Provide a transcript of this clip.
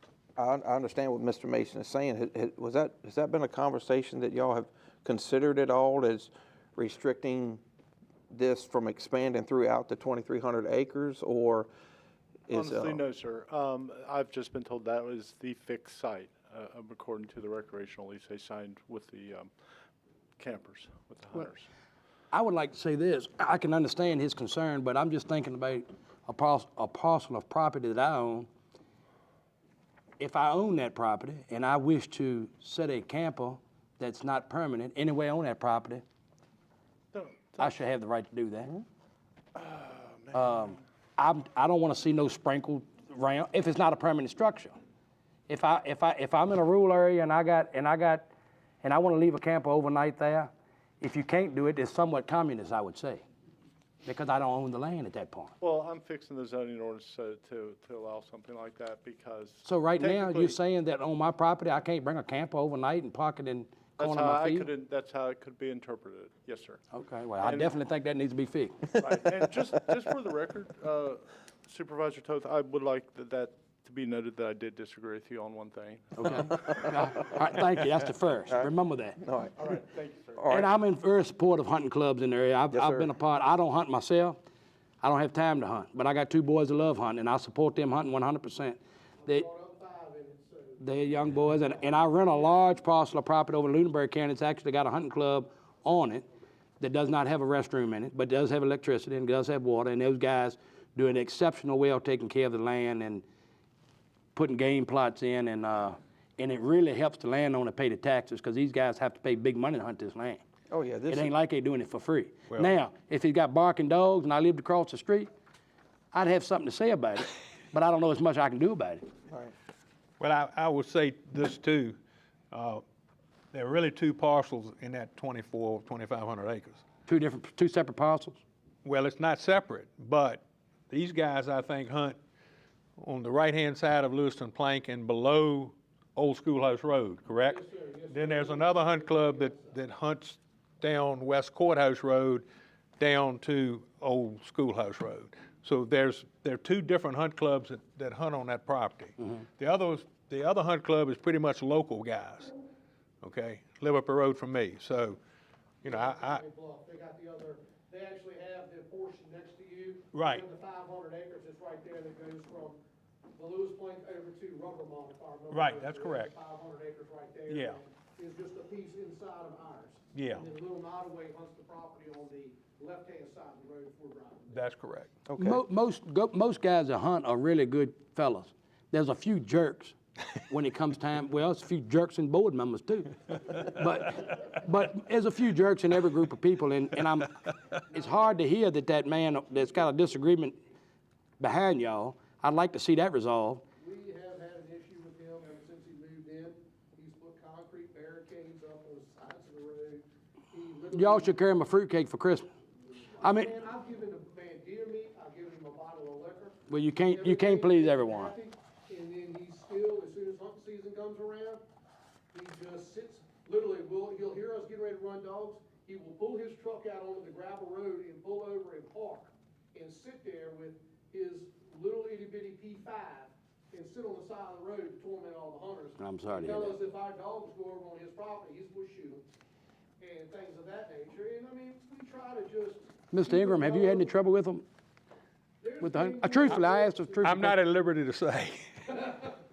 I, I understand what Mr. Mason is saying. Had- had- Was that, has that been a conversation that y'all have considered at all as restricting this from expanding throughout the 2,300 acres or is? Honestly, uh, no, sir. Um, I've just been told that was the fixed site, uh, um, according to the recreational lease they signed with the, um, campers, with the hunters. I would like to say this, I can understand his concern, but I'm just thinking about a parcel, a parcel of property that I own. If I own that property and I wish to set a camper that's not permanent anywhere on that property, No, I should have the right to do that. Um, I'm, I don't want to see no sprinkled round, if it's not a permanent structure. If I, if I, if I'm in a rural area and I got, and I got, and I want to leave a camper overnight there, if you can't do it, it's somewhat communist, I would say, because I don't own the land at that point. Well, I'm fixing the zoning ordinance so to, to allow something like that because. So right now, technically, you're saying that on my property, I can't bring a camper overnight and park it in That's corner how of my I field? could, that's how it could be interpreted. Yes, sir. Okay, well, I and- definitely think that needs to be fixed. Right, and just, just for the record, uh, Supervisor Toth, I would like that, that to be noted that I did disagree with you on one thing. Okay. All right, thank you. That's the first. Remember that. All right. All right, thank you, sir. And I'm in very support of hunting clubs in the area. I've, Yes, I've sir. been a part. I don't hunt myself. I don't have time to hunt, but I got two boys that love hunting, and I support them hunting 100%. They, they're young boys, and, and I rent a large parcel of property over in Lunenburg County. It's actually got a hunting club on it that does not have a restroom in it, but does have electricity and does have water. And those guys do an exceptional well taking care of the land and putting game plots in, and uh, and it really helps the landowner pay the taxes because these guys have to pay big money to hunt this land. Oh, yeah, this It is- ain't like they doing it for free. Now, if he got barking dogs and I lived across the street, I'd have something to say about it, but I don't know as much I can do about it. All right. Well, I, I will say this too. uh, There are really two parcels in that 24, 2,500 acres. Two different, two separate parcels. Well, it's not separate, but these guys, I think, hunt on the right-hand side of Lewiston Plank and below Old Schoolhouse Road, correct? Then there's another hunt club that, that hunts down West Courthouse Road, down to Old Schoolhouse Road. So there's, there are two different hunt clubs that, that hunt on that property. The other, the other hunt club is pretty much local guys, okay? Live up the road from me, so, you know, I, I, They bluff, they got the other, they actually have the portion next to you. Right. And the five hundred acres is right there that goes from the Lewis Plank over to Rubbermont, if I remember. Right, that's correct. Five hundred acres right there. Yeah. Is just a piece inside of ours. Yeah. And then Little Nottaway hunts the property on the left-hand side of the road before driving. that's correct. Mo- Most, go- most guys that hunt are really good fellas. There's a few jerks when it comes time, well, it's a few jerks and board members too. But, but there's a few jerks in every group of people and, and I'm, it's hard to hear that that man that's got a disagreement behind y'all, I'd like to see that resolved. We have had an issue with him ever since he moved in. He's put concrete barricades up on the sides of the road. He literally. Y'all should carry him a fruitcake for Christmas. I mean, Man, I've given a man deer meat, I've given him a bottle of liquor. well, you can't, you can't please everyone. And then he still, as soon as hunting season comes around, he just sits, literally, will, he'll hear us getting ready to run dogs. He will pull his truck out onto the gravel road and pull over and park and sit there with his little itty bitty P five and sit on the side of the road to torment all the hunters. I'm sorry to hear Tell that. us if our dogs go over on his property, he's gonna shoot 'em and things of that nature. And I mean, we try to just. Mr. Ingram, have you had any trouble with him? There's With the, hunt- been- uh, truthfully, I asked a truthful I'm not at liberty to say.